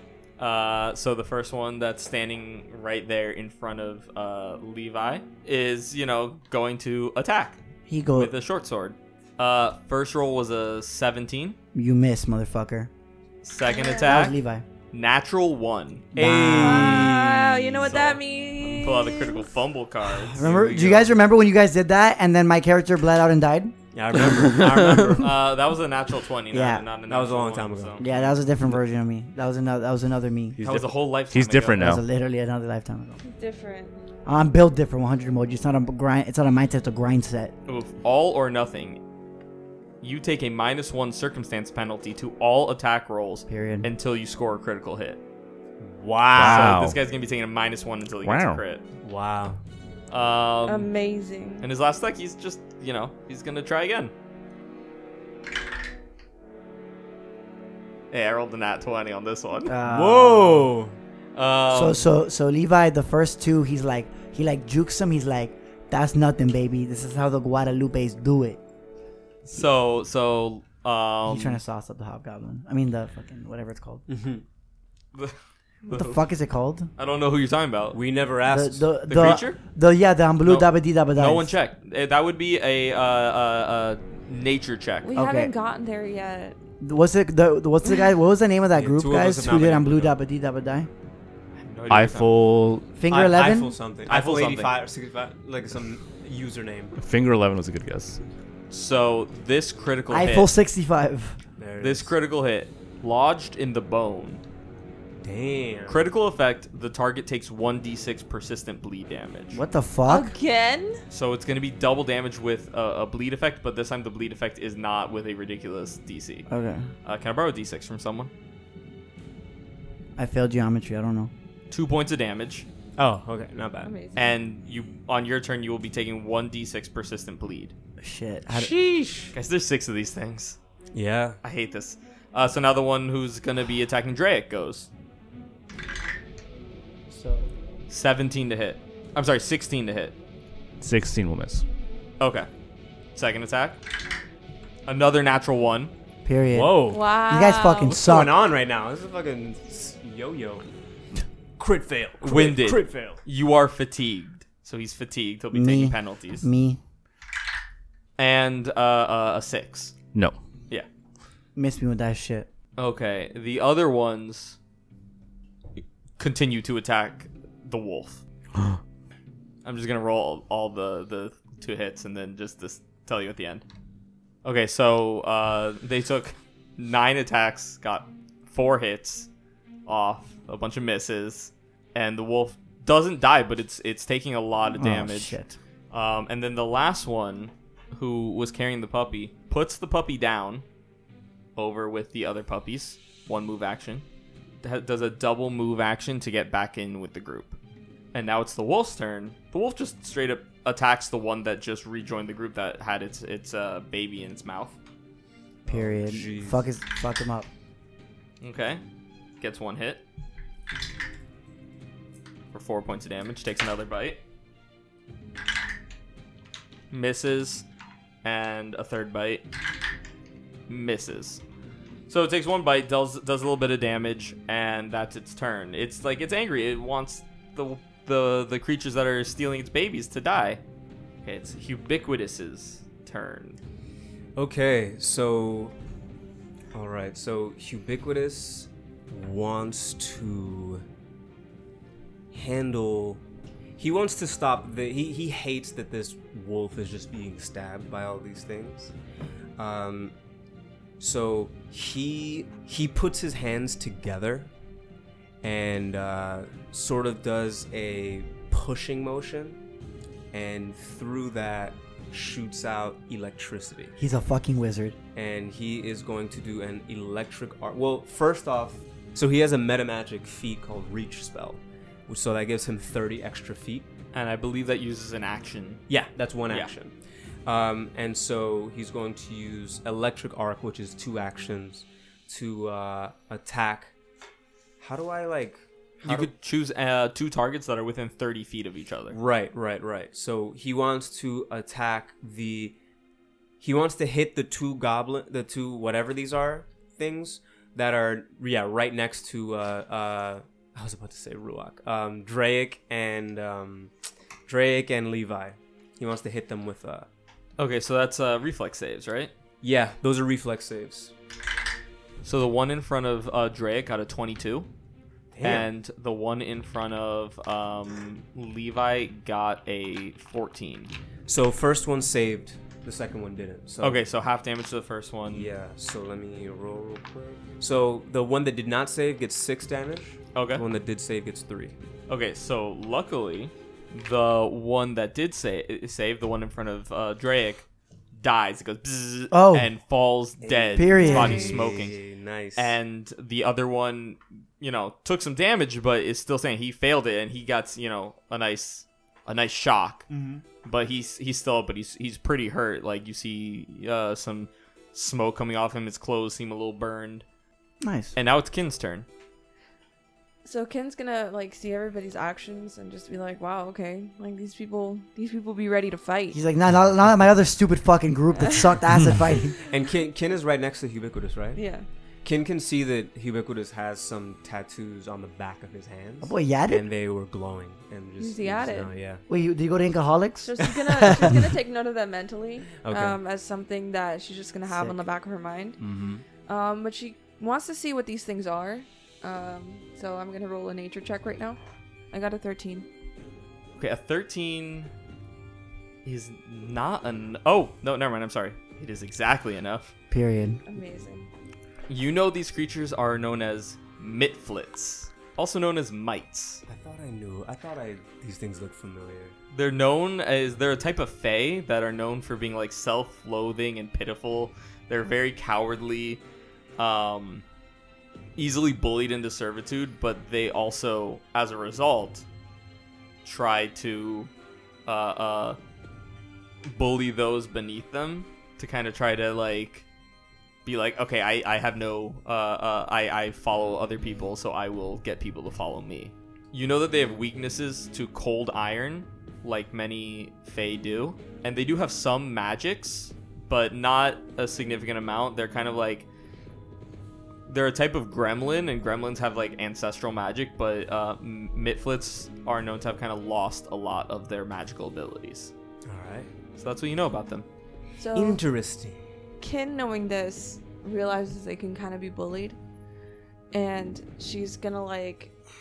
Uh, so the first one that's standing right there in front of uh, Levi is, you know, going to attack he goes with a short sword. Uh, first roll was a 17. you miss motherfucker Second that was attack, Levi natural one. Wow, Uh, you know what that So, means. Pull out the critical fumble cards. remember we do you go. guys remember when you guys did that and then my character bled out and died Yeah, I remember. I remember. Uh, that was a natural 20. Not, Yeah. not a That was a natural long time one, ago. so- yeah that was a different version of me that was another that was another me He's That was a diff- whole lifetime. He's ago. different that was now. literally another lifetime ago Different. I'm built different 100 emojis it's not a grind it's not a mindset it's a grind set Oof. All or nothing. You take a minus one circumstance penalty to all attack rolls Period. until you score a critical hit. Wow. So this guy's gonna be taking a minus one until he Wow. gets Wow. a crit. Um, Amazing. and his last attack, he's just you know he's gonna try again. Hey, I rolled a nat twenty on this one. Uh, Whoa. Um, Oh. So so so Levi, the first two, he's like he like jukes him. He's like, that's nothing, baby. This is how the Guadalupe's do it. so so um. he's trying to sauce up the hobgoblin. I mean the fucking whatever it's called. the, What the fuck is it called? I don't know who you're talking about. We never The asked. the, The the- creature? The yeah the ambulu No. dabba dee dabba no dies. one checked. Eh, That would be a uh, uh, uh, nature check. We Okay. haven't gotten there yet. What's it? The the- what's the guy? What was the name of that Yeah, group, two of us guys? have Who not did been able ambulu to know. dabba dee dabba die? No idea what you're talking Eiffel Finger I, eleven. Eiffel something. Eiffel Eiffel something. 85 or 65. Like some username. Finger eleven was a good guess. So this critical Eiffel hit, sixty five. There it this is. critical hit, lodged in the bone. Damn. Critical effect: the target takes 1d6 persistent bleed damage. What the fuck? Again? So it's going to be double damage with a, a bleed effect, but this time the bleed effect is not with a ridiculous DC. Okay, Uh, can I borrow a d6 from someone? I failed geometry. I don't know. Two points of damage, Oh, okay. Not bad. Amazing. and you on your turn you will be taking 1d6 persistent bleed. Shit. How do- Sheesh. Guys, there's six of these things. Yeah. I hate this. Uh, so now the one who's going to be attacking Drake goes so 17 to hit. I'm sorry, 16 to hit. Sixteen will miss. Okay. Second attack. Another natural one. Period. Whoa. Wow. You guys fucking What's suck. going on right now? This is a fucking s- yo-yo. Crit fail. Crit, Winded. Crit fail. You are fatigued. So he's fatigued. He'll be Me. taking penalties. Me, And uh, uh, a six. No. Yeah. miss me with that shit. Okay. The other ones continue to attack the wolf. I'm just gonna roll all the the two hits and then just this tell you at the end. Okay, so uh, they took nine attacks, got four hits off, a bunch of misses, and the wolf doesn't die, but it's it's taking a lot of damage. Oh, shit. Um, and then the last one, who was carrying the puppy, puts the puppy down over with the other puppies. One move action. Ha- Does a double move action to get back in with the group. And now it's the wolf's turn. The wolf just straight up attacks the one that just rejoined the group that had its its uh, baby in its mouth. Period. jeez. fuck his, fuck him up. Okay. Gets one hit. For four points of damage. Takes another bite. Misses. And a third bite. Misses. So it takes one bite, does does a little bit of damage, and that's its turn. It's like it's angry. It wants the the the creatures that are stealing its babies to die. Okay, it's ubiquitous's turn. Okay, so. All right, so Ubiquitous wants to handle. He wants to stop the. He, he hates that this wolf is just being stabbed by all these things. Um, so he he puts his hands together and uh, sort of does a pushing motion, and through that shoots out electricity He's a fucking wizard. and he is going to do an electric art. Well, first off, so he has a metamagic feat called Reach Spell, which- so that gives him 30 extra feet. And I believe that uses an action. Yeah, that's one Yeah. action. Um, and so he's going to use Electric Arc, which is two actions, to uh, attack. How do I like? You could choose uh, two targets that are within 30 feet of each other. Right, right, right. So he wants to attack the. He wants to hit the two goblin, the two whatever these are things that are yeah right next to. Uh, uh, I was about to say Ruach, um, Drake and um, Drake and Levi. He wants to hit them with. Uh, Okay, so that's uh, reflex saves, right? yeah, those are reflex saves. So the one in front of uh, Drake got a 22, Damn. and the one in front of um, Levi got a 14. so first one saved, the second one didn't. So Okay, so half damage to the first one. Yeah. So let me roll real quick. So the one that did not save gets six damage. Okay. The one that did save gets three. Okay, so luckily, the one that did sa- save, the one in front of uh, Drake, dies. It goes bzzz, Oh. and falls dead. Period. His body's smoking. Hey, nice. and the other one, you know, took some damage, but is still saying he failed it, and he got you know a nice, a nice shock. But he's he's still, but he's he's pretty hurt. Like you see uh, some smoke coming off him. His clothes seem a little burned. Nice. And now it's Kin's turn. So Ken's gonna like see everybody's actions and just be like, "Wow, okay, like these people, these people be ready to fight." He's like, nah, not, not my other stupid fucking group that sucked ass at fighting. and Kin, Kin is right next to Ubiquitous, right? yeah. Kin can see that Ubiquitous has some tattoos on the back of his hands. Oh boy, Yadid? And they were glowing. And just, He's the you just added. know, yeah. Wait, you, did you go to Inkaholics? So she's gonna she's gonna take note of that mentally, Okay. um, as something that she's just gonna have on Sick. the back of her mind. Mm-hmm. Um, but she wants to see what these things are. Um, so I'm gonna roll a nature check right now. I got a 13. Okay, a thirteen is not an. Oh no, never mind. I'm sorry. It is exactly enough. Period. Amazing. You know these creatures are known as mitflits, also known as mites. I thought I knew. I thought I these things looked familiar. They're known as they're a type of fae that are known for being like self-loathing and pitiful. They're very cowardly, um, easily bullied into servitude, but they also, as a result, try to uh, uh, bully those beneath them to kind of try to like be like, okay, I, I have no, uh, uh, I I follow other people, so I will get people to follow me. You know that they have weaknesses to cold iron, like many Fae do, and they do have some magics, but not a significant amount. They're kind of like they're a type of gremlin, and gremlins have like ancestral magic, but uh, m- mitflits are known to have kind of lost a lot of their magical abilities. All right. So that's what you know about them. So Interesting. Kin, knowing this, realizes they can kind of be bullied, and she's gonna like,